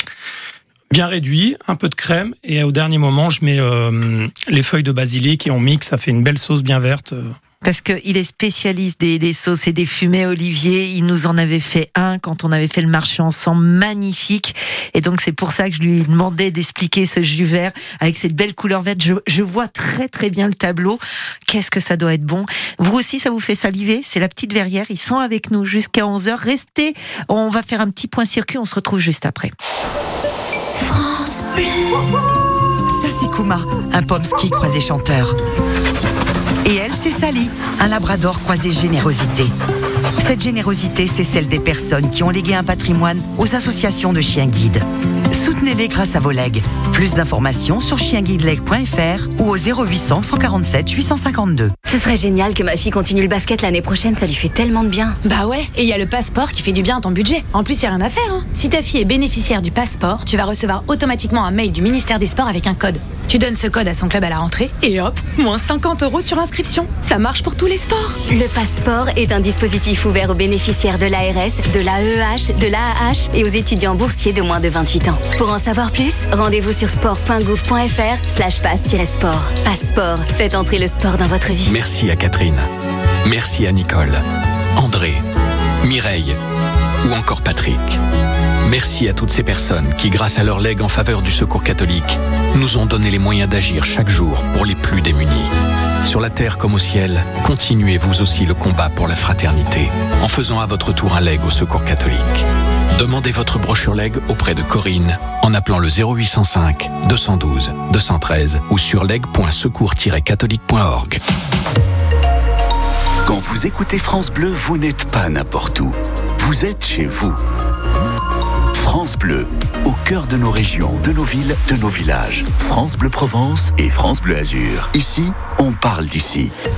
Bien réduit, un peu de crème et au dernier moment, je mets euh, les feuilles de basilic et on mixe. Ça fait une belle sauce bien verte. Parce qu'il est spécialiste des, des sauces et des fumées, Olivier. Il nous en avait fait un quand on avait fait le marché ensemble, magnifique. Et donc c'est pour ça que je lui demandais d'expliquer ce jus vert avec cette belle couleur verte. Je, je vois très très bien le tableau. Qu'est-ce que ça doit être bon. Vous aussi, ça vous fait saliver. C'est la petite verrière. Ils sont avec nous jusqu'à 11h. Restez. On va faire un petit point circuit. On se retrouve juste après. France Bleu. Ça, c'est Kuma, un pomsky croisé chanteur. Et elle, c'est Sally, un labrador croisé générosité. Cette générosité, c'est celle des personnes qui ont légué un patrimoine aux associations de chiens guides. Soutenez-les grâce à vos legs. Plus d'informations sur chienguideleg.fr ou au 0800 147 852. Ce serait génial que ma fille continue le basket l'année prochaine, ça lui fait tellement de bien. Bah ouais, et il y a le passeport qui fait du bien à ton budget. En plus, il y a rien à faire. Hein. Si ta fille est bénéficiaire du passeport, tu vas recevoir automatiquement un mail du ministère des Sports avec un code. Tu donnes ce code à son club à la rentrée et hop, moins 50 euros sur inscription. Ça marche pour tous les sports. Le passeport est un dispositif ouvert aux bénéficiaires de l'ARS, de l'AEH, de l'AAH et aux étudiants boursiers de moins de 28 ans. Pour en savoir plus, rendez-vous sur sport.gouv.fr slash passe-sport. Passeport, faites entrer le sport dans votre vie. Merci à Catherine. Merci à Nicole, André, Mireille ou encore Patrick. Merci à toutes ces personnes qui, grâce à leur legs en faveur du secours catholique, nous ont donné les moyens d'agir chaque jour pour les plus démunis. Sur la terre comme au ciel, continuez vous aussi le combat pour la fraternité en faisant à votre tour un leg au secours catholique. Demandez votre brochure leg auprès de Corinne en appelant le 0805 212 213 ou sur leg.secours-catholique.org. Quand vous écoutez France Bleu, vous n'êtes pas n'importe où. Vous êtes chez vous. France Bleu, au cœur de nos régions, de nos villes, de nos villages. France Bleu Provence et France Bleu Azur. Ici, on parle d'ici.